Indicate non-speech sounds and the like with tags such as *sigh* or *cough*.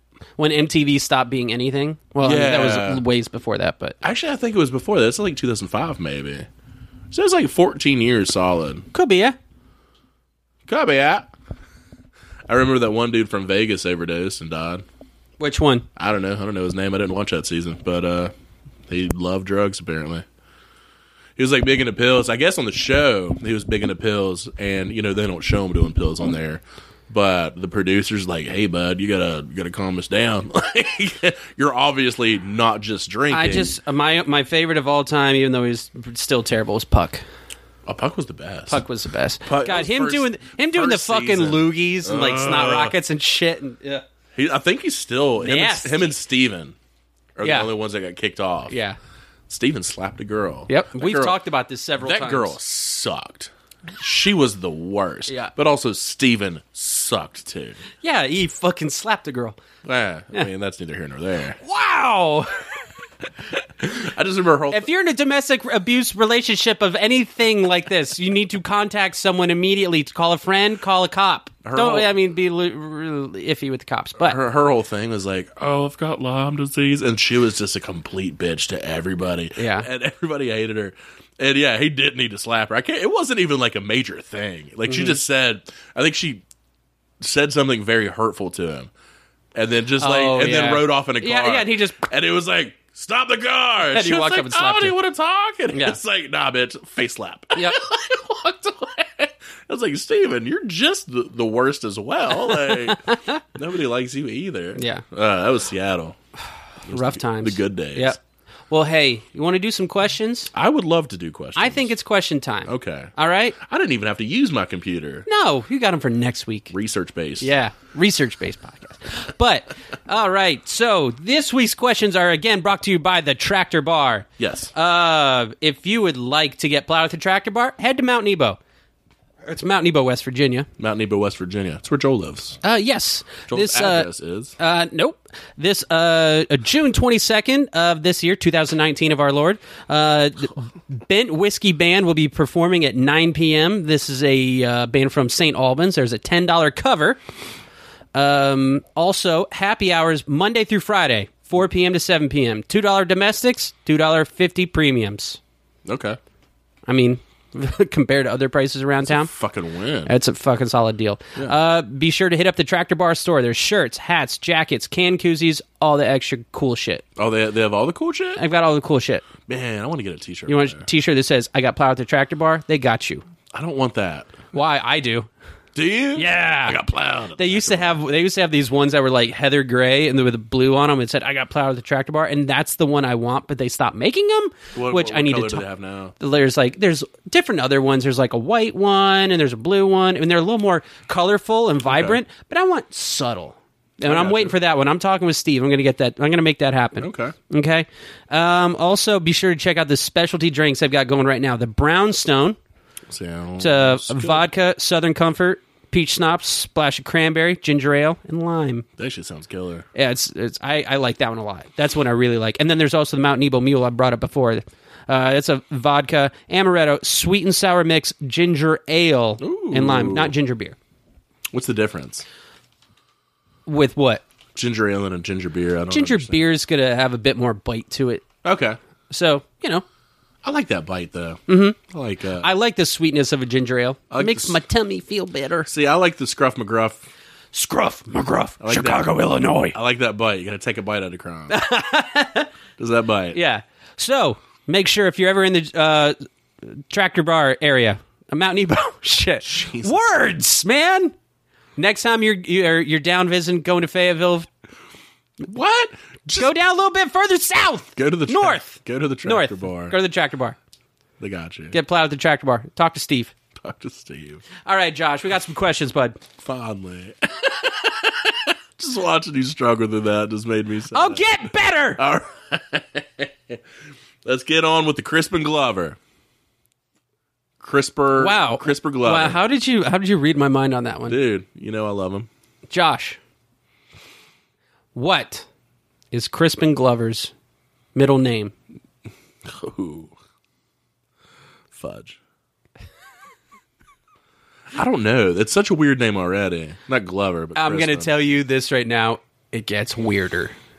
when MTV stopped being anything, well, I mean, that Yeah. was ways before that. But Actually, I think it was before that. It's like 2005, maybe. So it's like 14 years solid. could be yeah. Could be that. I remember that one dude from Vegas overdosed and died. Which one? I don't know. I don't know his name. I didn't watch that season, but uh, he loved drugs apparently. He was like big into pills. I guess on the show he was big into pills, and you know they don't show him doing pills on there. But the producers like, hey bud, you gotta you gotta calm us down. *laughs* Like, you're obviously not just drinking. I just uh, my my favorite of all time, even though he's still terrible, was Puck. oh, Puck was the best. Puck was the best. Puck- God, him first- doing him doing the first fucking season. loogies and like snot Ugh. rockets and shit. And, yeah, He, I think he's still him and, Nasty. him and Steven are Yeah. the only ones that got kicked off. yeah, Steven slapped a girl. yep. That We've girl- talked about this several That times. girl sucked. She was the worst. Yeah. But also Steven sucked too. yeah, he fucking slapped a girl. Eh, I mean that's neither here nor there. Wow. I just remember her whole *laughs* If you're in a domestic abuse relationship of anything like this, you need to contact someone immediately. To call a friend, call a cop. Don't whole- I mean be li- really iffy with the cops, but her, her whole thing was like, "Oh, I've got Lyme disease," and she was just a complete bitch to everybody. Yeah. and everybody hated her. And yeah, he did need to slap her. I can't. It wasn't even like a major thing. Like Mm-hmm. she just said, I think she said something very hurtful to him, and then just like, Oh, and yeah. then rode off in a car. Yeah, yeah, and he just- and it was like. Stop the car! And he walked up and slapped "I don't her." want to talk. And Yeah. it's like, nah, bitch, face slap. *laughs* *laughs* Yep. I walked away. I was like, Steven, you're just the, the worst as well. *laughs* Like, nobody likes you either. Yeah. Uh, that was Seattle. rough times. The good days. Yep. Well, hey, you want to do some questions? I would love to do questions. I think it's question time. Okay. All right. I didn't even have to use my computer. No, you got them for next week. Research based. Yeah, research based podcast. But, *laughs* all right. So, this week's questions are again brought to you by the Tractor Bar. Yes. Uh, if you would like to get plowed with the Tractor Bar, head to Mount Nebo. It's Mount Nebo, West Virginia. Mount Nebo, West Virginia. That's where Joel lives. Uh, yes. Joel's this, uh, address is. uh, nope. This uh, uh, June twenty second of this year, two thousand nineteen of our Lord, uh, th- Bent Whiskey Band will be performing at nine p.m. This is a uh, band from St. Albans. There's a ten dollar cover. Um, also, happy hours Monday through Friday, four p.m. to seven p.m. Two dollar domestics, two dollar fifty premiums. okay. I mean, *laughs* compared to other prices around town. Fucking win. That's a fucking solid deal. Uh, be sure to hit up the Tractor Bar store. There's shirts, hats, jackets, can koozies, all the extra cool shit. oh, they, they have all the cool shit? I've got all the cool shit. Man, I want to get a t shirt. uh, You want a t-shirt that says "I got plowed at the Tractor Bar"? They got you. I don't want that. Why? I do. Do you? Yeah. I got plowed. They used to have they used to have these ones that were like heather gray and with the blue on them. It said "I got plowed at the Tractor Bar," and that's the one I want. But they stopped making them, What- which what- I what need color to do they talk. have now? There's like there's different other ones. There's like a white one and there's a blue one, and they're a little more colorful and vibrant. But I want subtle, and I'm got waiting you. for that one. I'm talking with Steve. I'm gonna get that. I'm gonna make that happen. Okay. Okay. Um, also, be sure to check out the specialty drinks I've got going right now. The Brownstone Sounds uh, good. vodka, Southern Comfort, peach schnapps, splash of cranberry, ginger ale, and lime. That shit sounds killer. Yeah, it's, it's I, I like that one a lot. That's one I really like. And then there's also the Mount Nebo Mule I brought up before. Uh, that's a vodka, amaretto, sweet and sour mix, ginger ale, and lime. Ooh. Not ginger beer. What's the difference? With what? Ginger ale and a ginger beer. I don't Ginger understand. beer is going to have a bit more bite to it. Okay. So, you know, I like that bite though. Mm-hmm. I like. Uh, I like the sweetness of a ginger ale. like it makes the s- my tummy feel better. see, I like the scruff McGruff. Scruff, McGruff, like that. Chicago, Illinois. I like that bite. You gotta take a bite out of *laughs* crime. Does that bite? Yeah. So make sure if you're ever in the uh, tractor bar area, a Mount Nebo. *laughs* Shit. Jesus. Words, man. Next time you're you're, you're down visiting, going to Fayetteville, What? Just go down a little bit further south. go to the tra- north. Go to the tractor North. bar. Go to the tractor bar. they got you. Get plowed at the tractor bar. Talk to Steve. Talk to Steve. All right, Josh, we got some questions, bud. Fondly. *laughs* just watching you struggle through that just made me sad. Oh, *laughs* get better. Let's get on with the Crispin Glover. Crisper. wow. Crisper Glover. Wow, how did you how did you read my mind on that one? Dude, you know I love him. Josh, what is Crispin Glover's middle name? Ooh. *laughs* Fudge. I don't know. That's such a weird name already. Not Glover, but I'm going to Crispin. tell you this right now. It gets weirder.